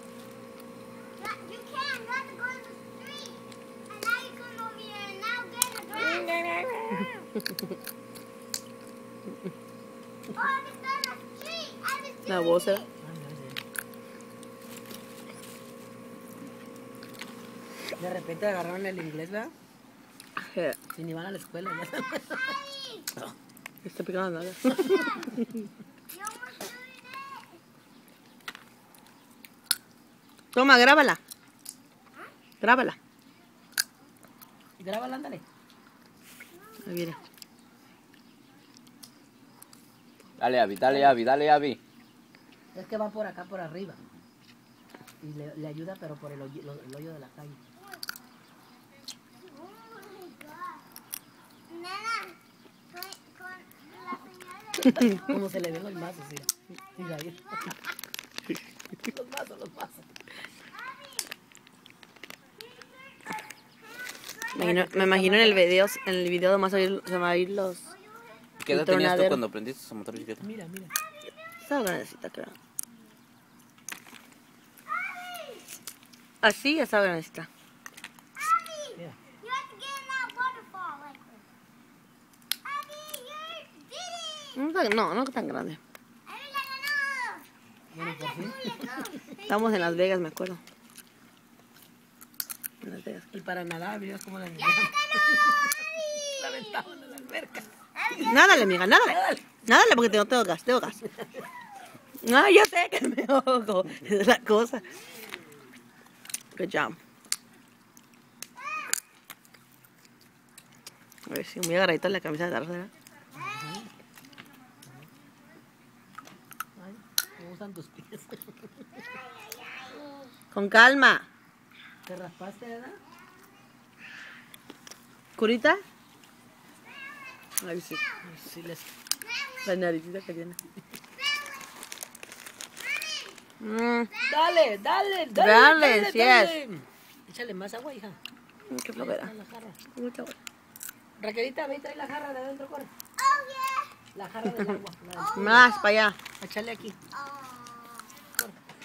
You can. You have to go to the street. And now you come over here and now get a grass. oh, Abby's on the street. Abby's La voz era. De repente agarraron el inglés, ¿verdad? Eh, Si ni van a la escuela. Me Está picando nada. Toma, grábala. Grábala. Grábala, ándale. Ahí viene. Dale, Abby, dale, Abby, dale, Abby. Es que va por acá, por arriba. Y le, le ayuda, pero por el hoyo, lo- el hoyo de la calle. Como se le ven los mazos, mira. Mira ahí. Los mazos, los mazos. Me imagino, me imagino en el video, en el video nomás oír- se van a ir los... ¿Qué edad tenías tú cuando aprendiste esa motocicleta? Mira, mira. Esa grandecita, creo. Así, esa grandecita. Mira. You have to get in that waterfall like this. Abby, you did it. No, no, tan grande. Ya fin. Estamos en Las Vegas, me acuerdo. Y para nadar, mira cómo la La aventaban en la alberca. Nádale, amiga, nádale. Nádale porque te- tengo gas, tengo gas. No, yo sé que me ahogo. Esa es la cosa. Good job. A ver si muy agarradita la camisa de. Ay, ¿cómo usan tus pies? Con calma. ¿Te raspaste, verdad? ¿Curita? Ay, sí. Sí, les... La naricita que tiene. Mm, Dale, dale, dale. Dale, dale, sí dale. Échale más agua, hija. qué flojera. Mucha agua. Raquelita, ve y trae la jarra de adentro, corre. Oh, yeah. La jarra del agua. la- Más para allá. Échale aquí. Oh,